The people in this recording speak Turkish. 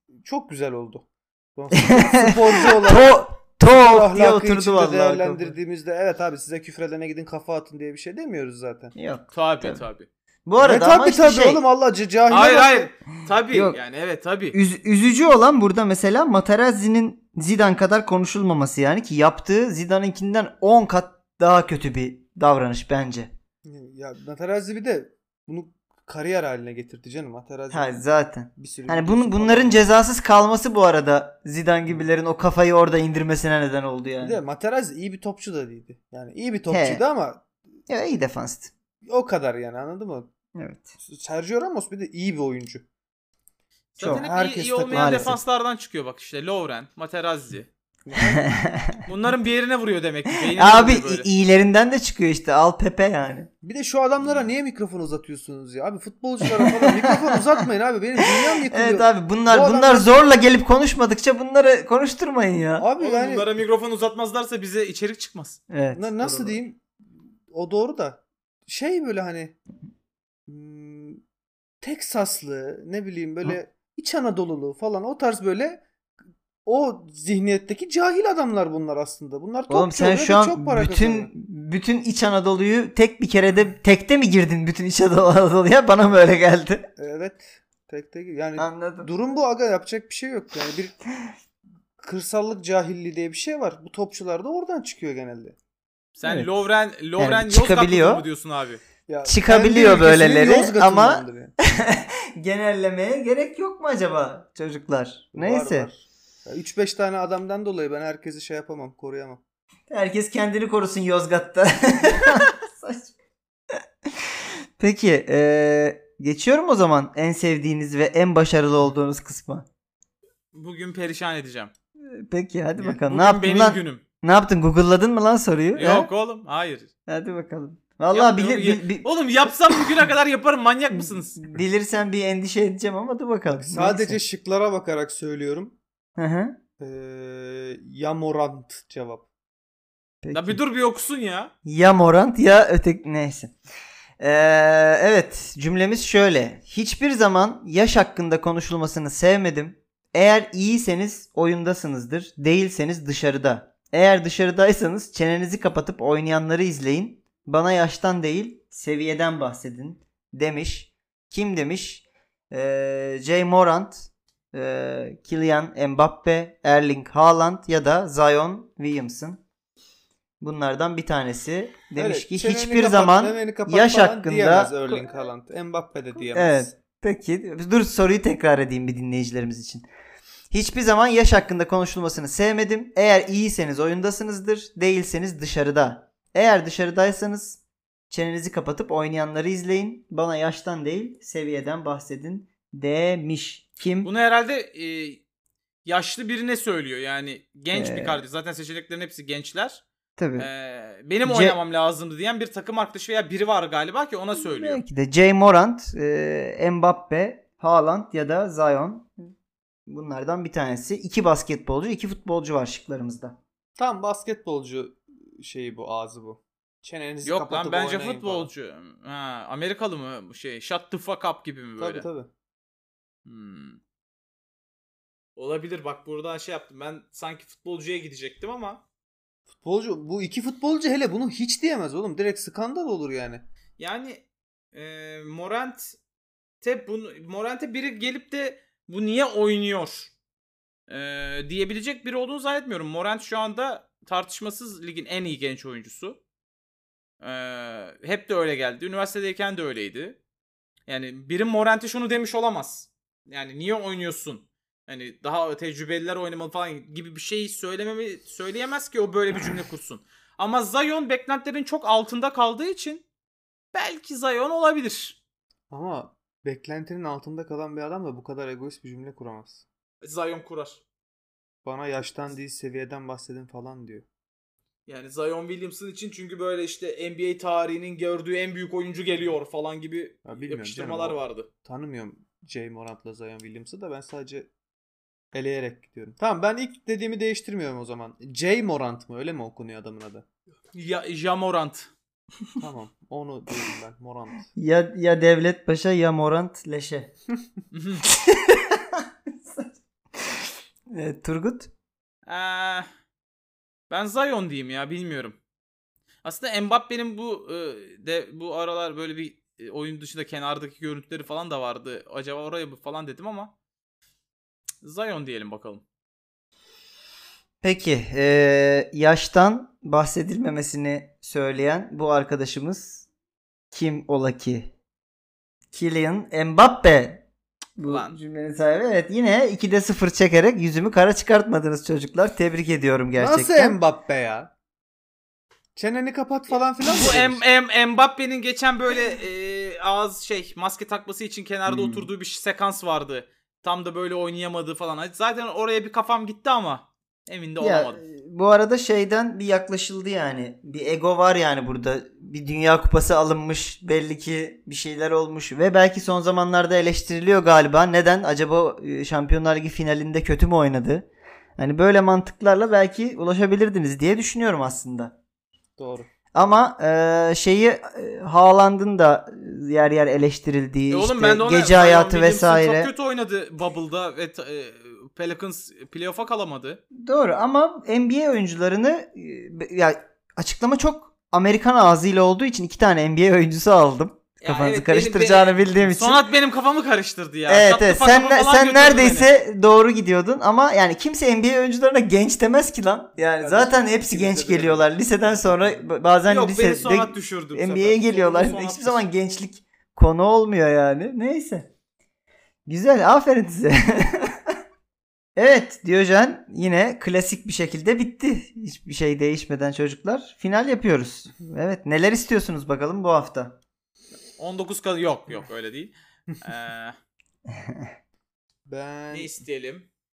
Çok güzel oldu. Sporcu olarak To to diye ahlakı oturdu içinde vallahi. değerlendirdiğimizde evet abi size küfredene gidin kafa atın diye bir şey demiyoruz zaten. Yok. Tabii Tabii. tabii. Bu arada e ama tabii işte tabii şey, oğlum Allah c- cahil. Hayır hayır. Tabii Yok. yani evet tabii. üz- üzücü olan burada mesela Materazzi'nin Zidane kadar konuşulmaması yani ki yaptığı Zidane'inkinden 10 kat daha kötü bir davranış bence. Ya Materazzi bir de bunu kariyer haline getirdi canım. Materazzi Ha zaten. bir sürü Hani biliyorsun bunun bunların falan. cezasız kalması bu arada Zidane gibilerin o kafayı orada indirmesine neden oldu Bir yani. de Materazzi iyi bir topçu da değildi. Yani iyi bir He. topçuydu ama Ya iyi defanstı. o kadar yani anladın mı? Evet. Sergio Ramos bir de iyi bir oyuncu. çok. Zaten hep iyi, Herkes iyi takım- olmayan Maalesef. defanslardan çıkıyor bak işte Lovren, Materazzi. Bunların bir yerine vuruyor demek ki. beynine Abi vuruyor böyle. i- iyilerinden de çıkıyor işte al Pepe yani. Bir de şu adamlara niye mikrofon uzatıyorsunuz ya? Abi futbolculara falan mikrofon uzatmayın abi. Benim dünyam yıkılıyor. Evet abi bunlar Bu adamlar- bunlar zorla gelip konuşmadıkça bunları konuşturmayın ya. Abi Oğlum yani bunlara mikrofon uzatmazlarsa bize içerik çıkmaz. Evet. na- nasıl Doğru. diyeyim? O doğru da şey böyle hani hmm, Teksaslı ne bileyim böyle İç Anadolulu falan o tarz böyle o zihniyetteki cahil adamlar bunlar aslında. Bunlar topçu Oğlum sen oluyor şu ve an çok para kazanıyor. bütün bütün İç Anadolu'yu tek bir kerede tekte mi girdin bütün İç Anadolu'ya? Bana mı öyle geldi? Evet. Tek tek yani Anladım. Durum bu aga yapacak bir şey yok. Yani bir kırsallık cahilliği diye bir şey var. Bu topçular da oradan çıkıyor genelde. Sen Evet. Lovren, Lovren Yani çıkabiliyor. Yozgatlı mı diyorsun abi? Ya Çıkabiliyor kendi ülkesinin böyleleri Yozgat'ı ama- olandır yani. Genellemeye gerek yok mu acaba çocuklar? Neyse. Var, var. Ya 3-5 tane adamdan dolayı ben herkesi şey yapamam, koruyamam. Herkes kendini korusun Yozgat'ta. Saçma. Peki eee, geçiyorum o zaman en sevdiğiniz ve en başarılı olduğunuz kısma. Bugün perişan edeceğim. Peki hadi Evet, bakalım. Bugün Ne yaptın benim lan? günüm. Ne yaptın? Google'ladın mı lan soruyu? Ha? Yok oğlum hayır. Hadi bakalım. Vallahi Yapmıyorum. bilir, Ya- bil- bil- Oğlum yapsam bugüne kadar yaparım manyak mısınız? bilirsen bir endişe edeceğim ama dur bakalım. Sadece Neyse. şıklara bakarak söylüyorum. Hı hı. Ee, Yamorant cevap. Peki. La bir dur bir okusun ya. Ya Morant ya öteki neyse. Ee, evet cümlemiz şöyle. Hiçbir zaman yaş hakkında konuşulmasını sevmedim. Eğer iyiyseniz oyundasınızdır. Değilseniz dışarıda. Eğer dışarıdaysanız çenenizi kapatıp oynayanları izleyin. Bana yaştan değil seviyeden bahsedin demiş. Kim demiş? Ee, Jay Morant, ee, Kylian Mbappe, Erling Haaland ya da Zion Williamson. Bunlardan bir tanesi demiş Öyle, ki çeneni hiçbir kapat, zaman memeni kapat yaş falan hakkında- diyemez Erling Haaland. Mbappe de diyemez. Evet. Peki dur soruyu tekrar edeyim bir dinleyicilerimiz için. Hiçbir zaman yaş hakkında konuşulmasını sevmedim. Eğer iyiyseniz oyundasınızdır, değilseniz dışarıda. Eğer dışarıdaysanız çenenizi kapatıp oynayanları izleyin. Bana yaştan değil, seviyeden bahsedin demiş. Kim? Bunu herhalde e, yaşlı birine söylüyor yani genç Ee. bir kardeş. Zaten seçeneklerin hepsi gençler. Tabii. Ee, benim Ce- oynamam lazımdı diyen bir takım arkadaşı veya biri var galiba ki ona söylüyor. Belki de Jay Morant, e, Mbappe, Haaland ya da Zion. Bunlardan bir tanesi. İki basketbolcu, iki futbolcu var şıklarımızda. Tam basketbolcu şeyi bu ağzı bu. Çenenizi Yok lan kapatıp bence oynayın futbolcu. Ha, Amerikalı mı bu şey? Shut the fuck up gibi mi Falan. böyle? Tabii tabii. Hmm. Olabilir bak buradan şey yaptım. Ben sanki futbolcuya gidecektim ama Futbolcu bu iki futbolcu hele bunu hiç diyemez oğlum. Direkt skandal olur yani. yani e, Morant bunu Morant'e biri gelip de bu niye oynuyor e, diyebilecek biri olduğunu zannetmiyorum. Morant şu anda tartışmasız ligin en iyi genç oyuncusu. E, hep de öyle geldi. Üniversitedeyken de öyleydi. Yani biri Morant'e şunu demiş olamaz. Yani niye oynuyorsun? Hani daha tecrübeliler oynamalı falan gibi bir şey söylememi söyleyemez ki o böyle bir cümle kursun. Ama Zion beklentilerin çok altında kaldığı için belki Zion olabilir. Ama beklentinin altında kalan bir adam da bu kadar egoist bir cümle kuramaz. Zion kurar. Bana yaştan değil seviyeden bahsedin falan diyor. Yani Zion Williamson için çünkü böyle işte NBA tarihinin gördüğü en büyük oyuncu geliyor falan gibi Ya bilmiyorum yapıştırmalar canım o- vardı. Tanımıyorum Jay Morant'la Zion Williams'ı da ben sadece Eleyerek gidiyorum. Tamam ben ilk dediğimi değiştirmiyorum o zaman. J Morant mı? Öyle mi okunuyor adamın adı? Ya, Jamorant. tamam. Onu diyorum ben. Morant. Ya, ya Devlet Paşa ya Morant Leşe. Evet, E, Turgut. Ee, ben Zion diyeyim ya bilmiyorum. Aslında Mbappe'nin bu e, de bu aralar böyle bir e, oyun dışında kenardaki görüntüleri falan da vardı. Acaba oraya mı falan dedim ama cık, Zion diyelim bakalım. Peki eee, yaştan bahsedilmemesini söyleyen bu arkadaşımız kim ola ki? Kylian Mbappe. Bu Ulan. cümlenin sahibi. Evet yine 2'de 0 çekerek yüzümü kara çıkartmadınız çocuklar. Tebrik ediyorum gerçekten. Nasıl Mbappe ya? Çeneni kapat falan filan. mı Bu Şey. demiş? M- M- Mbappe'nin geçen böyle e, ağız şey maske takması için kenarda Hmm. oturduğu bir sekans vardı. Tam da böyle oynayamadığı falan. Zaten oraya bir kafam gitti ama emin de Ya, olamadım. e, bu arada şeyden bir yaklaşıldı yani. Bir ego var yani burada. Bir dünya kupası alınmış. Belli ki bir şeyler olmuş. Ve belki son zamanlarda eleştiriliyor galiba. Neden? Acaba e, Şampiyonlar Ligi finalinde kötü mü oynadı? Hani böyle mantıklarla belki ulaşabilirdiniz diye düşünüyorum aslında. Doğru. Ama e, şeyi e, Haaland'ın da yer yer eleştirildiği E işte oğlum ben de ona gece hayatı Zion Williamson vesaire. Çok kötü oynadı Bubble'da ve t- e, Pelicans playoff'a kalamadı. Doğru ama NBA oyuncularını e, be- ya açıklama çok Amerikan ağzıyla olduğu için iki tane NBA oyuncusu aldım. Ya Kafanızı evet, benim- karıştıracağını benim- bildiğim için. Sonat benim kafamı karıştırdı ya. evet Çatlı evet patlama sen ne- falan sen götürdü neredeyse doğru gidiyordun ama yani kimse NBA oyuncularına genç demez ki lan. Yani Kardeşim, zaten hepsi kimse genç de geliyorlar. Liseden sonra b- bazen beni. Yok beni lisede Sonat düşürdü. bu NBA'ye sefer. geliyorlar. Sonat Hiçbir düşürdü. zaman gençlik konu olmuyor yani. Neyse. Güzel. Aferin size. evet Diyojen yine klasik bir şekilde bitti. Hiçbir şey değişmeden çocuklar. Final yapıyoruz. Evet neler istiyorsunuz bakalım bu hafta. 19 kadar yok yok öyle değil. Ee, Ben ne isteyelim?